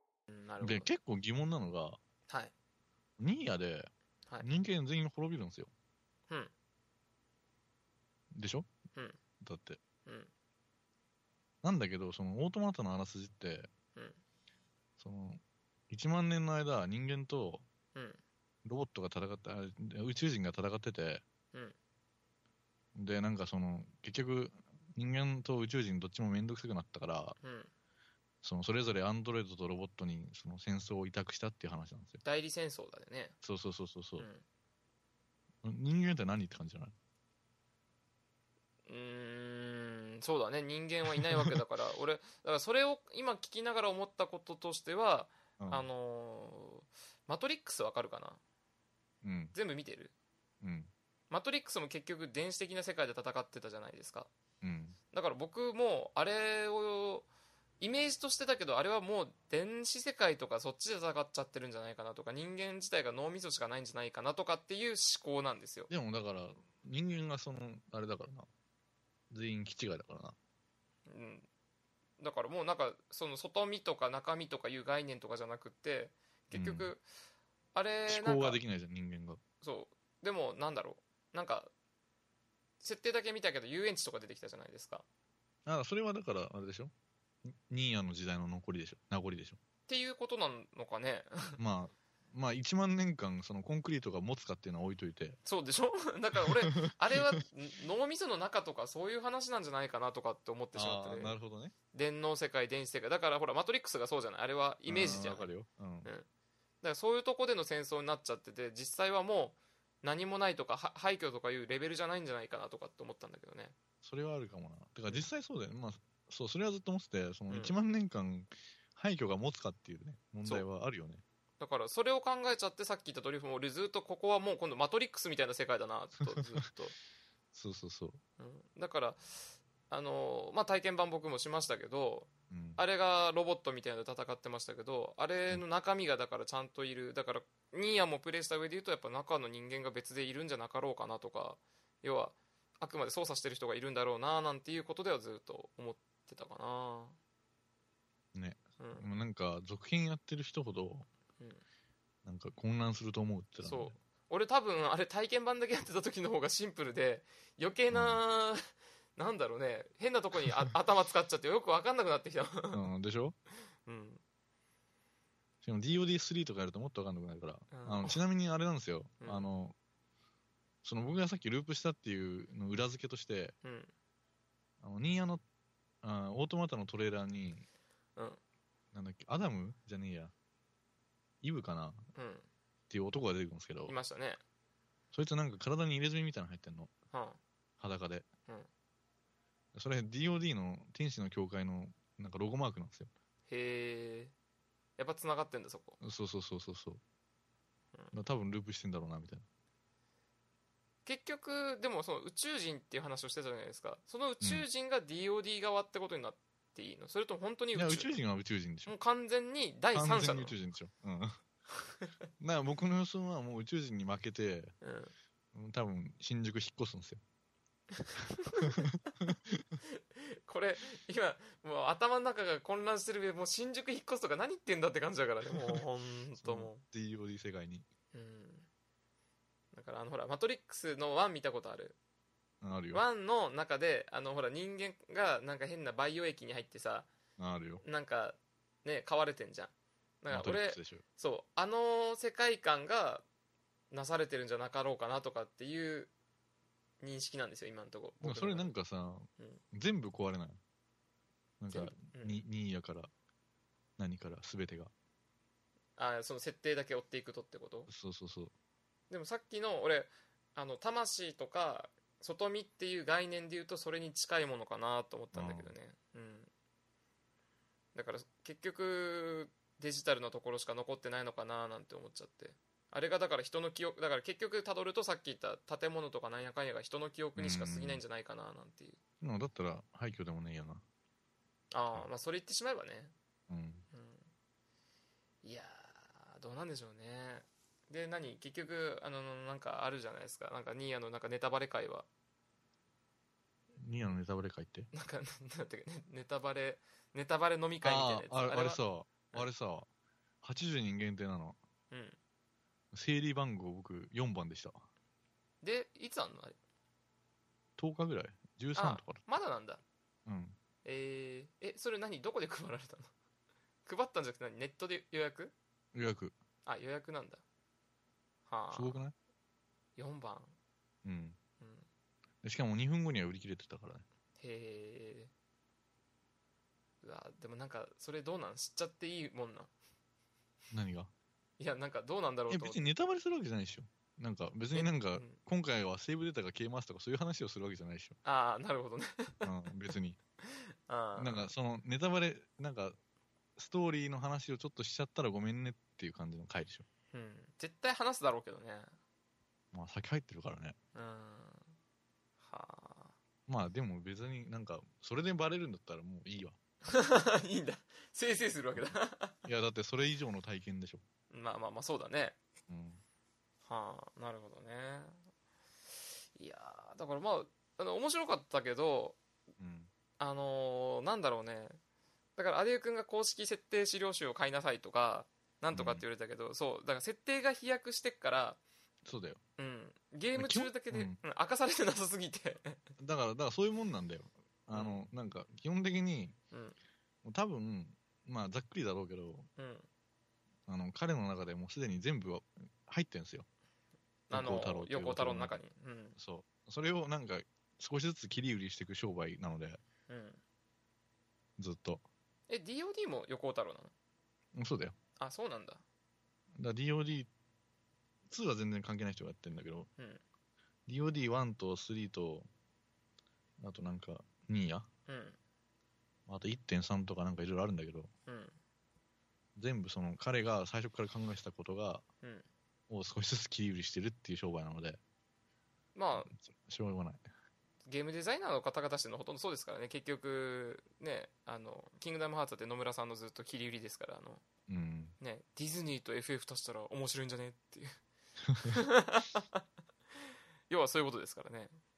うんなるほで、ど。結構疑問なのが、はい。ニーヤではい人間全員滅びるんですよ。うん。でしょうん。だって。うん。なんだけど、そのオートマタのあらすじって、うん。その、1万年の間、人間とうん。ロボットが戦って、あ宇宙人が戦ってて、うん。で、なんかその、結局、人間と宇宙人どっちもめんどくさくなったから、うん。その、それぞれアンドロイドとロボットに、その戦争を委託したっていう話なんですよ。代理戦争だよね。そうそうそうそうそうう。ん。人間って何って感じじゃないうーん、そうだね。人間はいないわけだから、 俺、だからそれを今聞きながら思ったこととしては、うんあのーマトリックスわかるかなうん。全部見てるうん。マトリックスも結局電子的な世界で戦ってたじゃないですか。うん。だから僕も、あれを、イメージとしてだけど、あれはもう電子世界とかそっちで戦っちゃってるんじゃないかなとか、人間自体が脳みそしかないんじゃないかなとかっていう思考なんですよ。でもだから、人間がその、あれだからな。全員気違いだからな。うん、だからもうなんかその外見とか中身とかいう概念とかじゃなくって結局、うあれなんか思考ができないじゃん、人間が。そうでもなんだろうなんか設定だけ見たけど遊園地とか出てきたじゃないですかっあ、それはだから、あれでしょニニーヤの時代の残りでしょ名残でしょていうことなのかね まあ、まあ1万年間、そのコンクリートが持つかっていうのは置いといて、そうでしょ だから俺あれはん脳みその中とかそういう話なんじゃないかなとかって思ってしまあっあて、ー、なるほどね。電脳世界電子世界だからほらマトリックスがそうじゃないあれはイメージじゃうんわかるよ。うん。だからそういうとこでの戦争になっちゃってて実際はもう何もないとかは廃墟とかいうレベルじゃないんじゃないかなとかって思ったんだけどねそれはあるかもな。てか実際そうだよね。まあ、そう、それはずっと思ってて、そのうん1万年間、廃墟が持つかっていうね、問題はあるよね。だからそれを考えちゃってさっき言ったドリフも俺ずっとここはもう今度マトリックスみたいな世界だなとずっと、そうそうそう。うん、だからあのーまあ体験版僕もしましたけどうん。あれがロボットみたいなので戦ってましたけどあれの中身がだからちゃんといるだからニーヤもプレイした上で言うとやっぱ中の人間が別でいるんじゃなかろうかなとか要はあくまで操作してる人がいるんだろうななんていうことではずっと思ってたかなね。うんもうなんか、続編やってる人ほど、うんなんか混乱すると思うって言ってたんだよそう俺多分あれ体験版だけやってた時の方がシンプルで余計な、なんだろうね変なとこに あ頭使っちゃってよく分かんなくなってきた、うん、でしょうん、しかも DOD3 とかやるともっと分かんなくなるから、うんあのちなみにあれなんですよ、うんあのその僕がさっきループしたっていうの裏付けとしてうんあのニーヤのあーオートマタのトレーラーにうんなんだっけアダムじゃねえやイブかなっうんていう男が出てくるんですけどいましたねそいつなんか体に入れ墨みたいなの入ってんのは裸で、うんそれ DOD の天使の教会のなんかロゴマークなんですよへえやっぱつながってんだそこそうそうそうそうそう、だから多分ループしてんだろうなみたいな結局でもその宇宙人っていう話をしてたじゃないですかその宇宙人が DOD 側ってことになっていいの、それとも本当にい宇や宙宇宙人は宇宙人でしょもう完全に第三完者全なにの宇宙人でしょ。うん。 だから僕の予想はもう宇宙人に負けて、うん、うん多分新宿引っ越すんですよ。これ今もう頭の中が混乱してる上もう新宿引っ越すとか何言ってんだって感じだ からねもう本当も DOD 世界に。う、うん、だからあのほら「マトリックス」の1見たことあるうんあるよ。 1の中であのほら人間がなんか変な培養液に入ってさあるよ。なんかね飼われてんじゃんだマかトらリッ俺クスでしょ。そうあの世界観がなされてるんじゃなかろうかなとかっていう認識なんですよ今のとこでも僕のそれなんかさ、うん全部壊れない。なんか全、部うんにニーヤから、何から、すべてが。あその設定だけ追っていくとってことそうそうそう。でもさっきの俺あの魂とか外見っていう概念で言うとそれに近いものかなと思ったんだけどね、うん、だから結局デジタルのところしか残ってないのかななんて思っちゃってあれがだから人の記憶だから結局たどるとさっき言った建物とかなんやかんやが人の記憶にしか過ぎないんじゃないかななんていう、でもだったら廃墟でもねえやな。ああまあそれ言ってしまえばねうん。いやーどうなんでしょうねで何結局あのなんかあるじゃないですかなんかニーヤのなんかネタバレ会はニーナのネタバレ会って。 なんか、なんていうか、ね、ネタバレ、ネタバレ飲み会みたいなあやつ。あ、あれあれはさ、うんあれさ、80人限定なの。うん。整理番号僕4番でした。で、いつあんのあれ。 10日ぐらい ?13 とかあだ。まだなんだ。うん。えー、え、それ何どこで配られたの 配ったんじゃなくて何ネットで予約予約。あ、予約なんだ。はあす。ごくない4番。うん。うん。でしかも2分後には売り切れてたからね。へえ。うわ、でもなんか、それどうなん知っちゃっていいもんなん。何がいや、なんかどうなんだろうえ、と思っ別て。にネタバレするわけじゃないでしょ。なんか、別になんうかん、今回はセーブデータが消えますとかそういう話をするわけじゃないでしょ。ああ、なるほどね。うん、別に。 あーなんか、その、ネタバレ、なんか、ストーリーの話をちょっとしちゃったらごめんねっていう感じの回でしょ。うん。絶対話すだろうけどね。まあ、先入ってるからね。うん。はあ。まあ、でも別になんか、それでバレるんだったらもういいわ。 いいんだ。せいせいするわけだ。 いや、だってそれ以上の体験でしょ。まあまあまあ、そうだね。うん。はあ、なるほどね。いやーだからまあ、あの、面白かったけど、うん。あのーなんだろうね。だから、アデュー君が公式設定資料集を買いなさいとか、なんとかって言われたけど、そう、だから設定が飛躍してっから、そうだよ。うん、ゲーム中だけで、基う本ん、明かされてなさすぎて。 だから、だからそういうもんなんだよ。あの、なんか、基本的に、うんもう多分、まあ、ざっくりだろうけど、うん。あの、彼の中でもうすでに全部は入ってるんですよ。あの横尾太郎、っていう横太郎の中に。うん。そう。それをなんか、少しずつ切り売りしていく商売なので、うん。ずっと。え、DOD も横尾太郎なのうんそうだよ。あ、そうなんだ。だから DOD2 は全然関係ない人がやってるんだけど、うん DOD1 と3と、あとなんか、2や、うん。あと1.3とかなんかいろいろあるんだけど、うん。全部その彼が最初から考えてたことが、うんを少しずつ切り売りしてるっていう商売なので、まあ、しょうがない。ゲームデザイナーの方々してのほとんどそうですからね結局ねあの「キングダムハーツ」だって野村さんのずっと切り売りですからあの、うん。ね、ディズニーと FF 足したら面白いんじゃねっていう 要はそういうことですからね